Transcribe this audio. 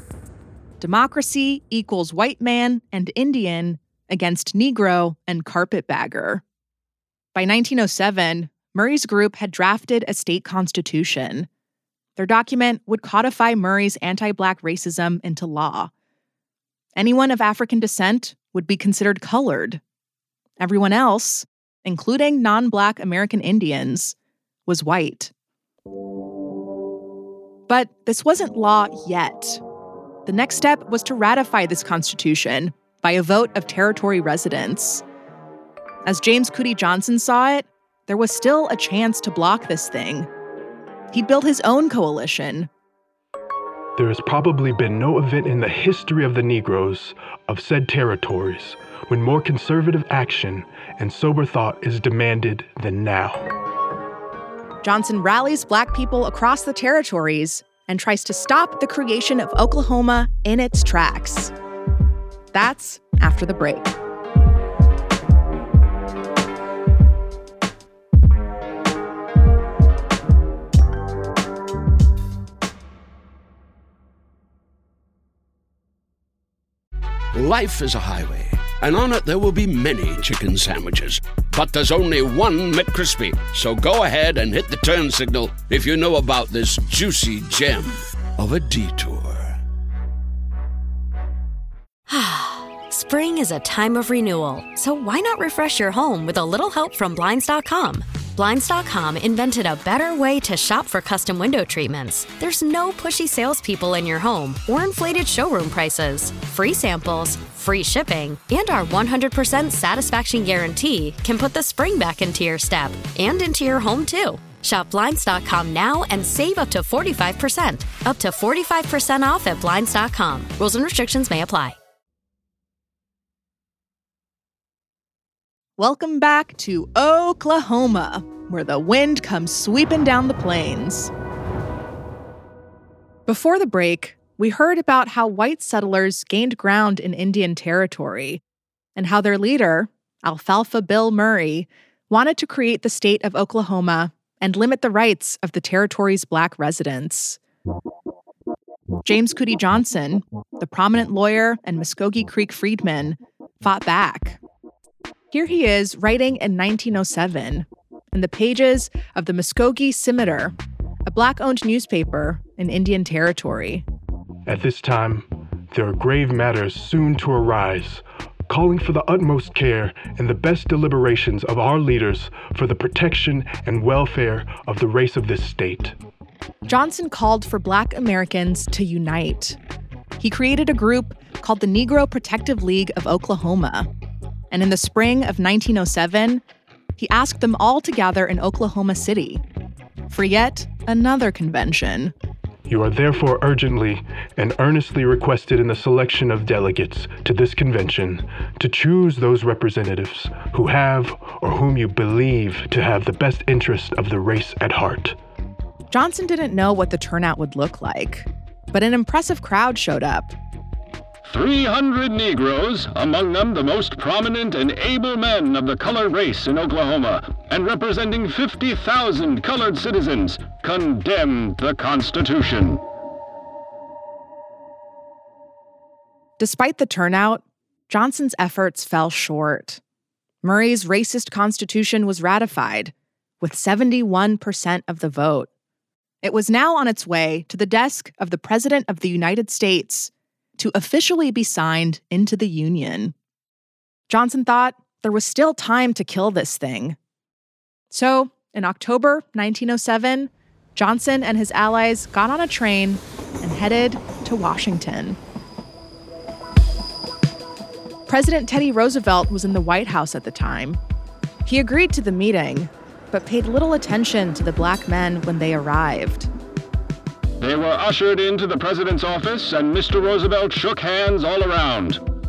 Democracy equals white man and Indian against Negro and carpetbagger. By 1907, Murray's group had drafted a state constitution. Their document would codify Murray's anti black racism into law. Anyone of African descent would be considered colored. Everyone else, including non black American Indians, was white. But this wasn't law yet. The next step was to ratify this constitution by a vote of territory residents. As James Coody Johnson saw it, there was still a chance to block this thing. He'd built his own coalition. There has probably been no event in the history of the Negroes of said territories when more conservative action and sober thought is demanded than now. Johnson rallies black people across the territories and tries to stop the creation of Oklahoma in its tracks. That's after the break. Life is a highway, and on it there will be many chicken sandwiches. But there's only one McCrispy. So go ahead and hit the turn signal if you know about this juicy gem of a detour. Spring is a time of renewal, so why not refresh your home with a little help from Blinds.com? Blinds.com invented a better way to shop for custom window treatments. There's no pushy salespeople in your home or inflated showroom prices. Free samples, free shipping, and our 100% satisfaction guarantee can put the spring back into your step and into your home too. Shop Blinds.com now and save up to 45%. Up to 45% off at Blinds.com. Rules and restrictions may apply. Welcome back to Oklahoma, where the wind comes sweeping down the plains. Before the break, we heard about how white settlers gained ground in Indian Territory and how their leader, Alfalfa Bill Murray, wanted to create the state of Oklahoma and limit the rights of the territory's black residents. James Coody Johnson, the prominent lawyer and Muskogee Creek freedman, fought back here he is writing in 1907 in the pages of the Muskogee Cimeter, a black owned newspaper in Indian Territory. At this time, there are grave matters soon to arise, calling for the utmost care and the best deliberations of our leaders for the protection and welfare of the race of this state. Johnson called for black Americans to unite. He created a group called the Negro Protective League of Oklahoma and in the spring of 1907, he asked them all to gather in Oklahoma City for yet another convention. You are therefore urgently and earnestly requested in the selection of delegates to this convention to choose those representatives who have or whom you believe to have the best interest of the race at heart. Johnson didn't know what the turnout would look like, but an impressive crowd showed up 300 Negroes, among them the most prominent and able men of the colored race in Oklahoma, and representing 50,000 colored citizens, condemned the Constitution. Despite the turnout, Johnson's efforts fell short. Murray's racist constitution was ratified with 71% of the vote. It was now on its way to the desk of the President of the United States to officially be signed into the Union. Johnson thought there was still time to kill this thing. So, in October 1907, Johnson and his allies got on a train and headed to Washington. President Teddy Roosevelt was in the White House at the time. He agreed to the meeting, but paid little attention to the black men when they arrived. They were ushered into the president's office, and Mr. Roosevelt shook hands all around,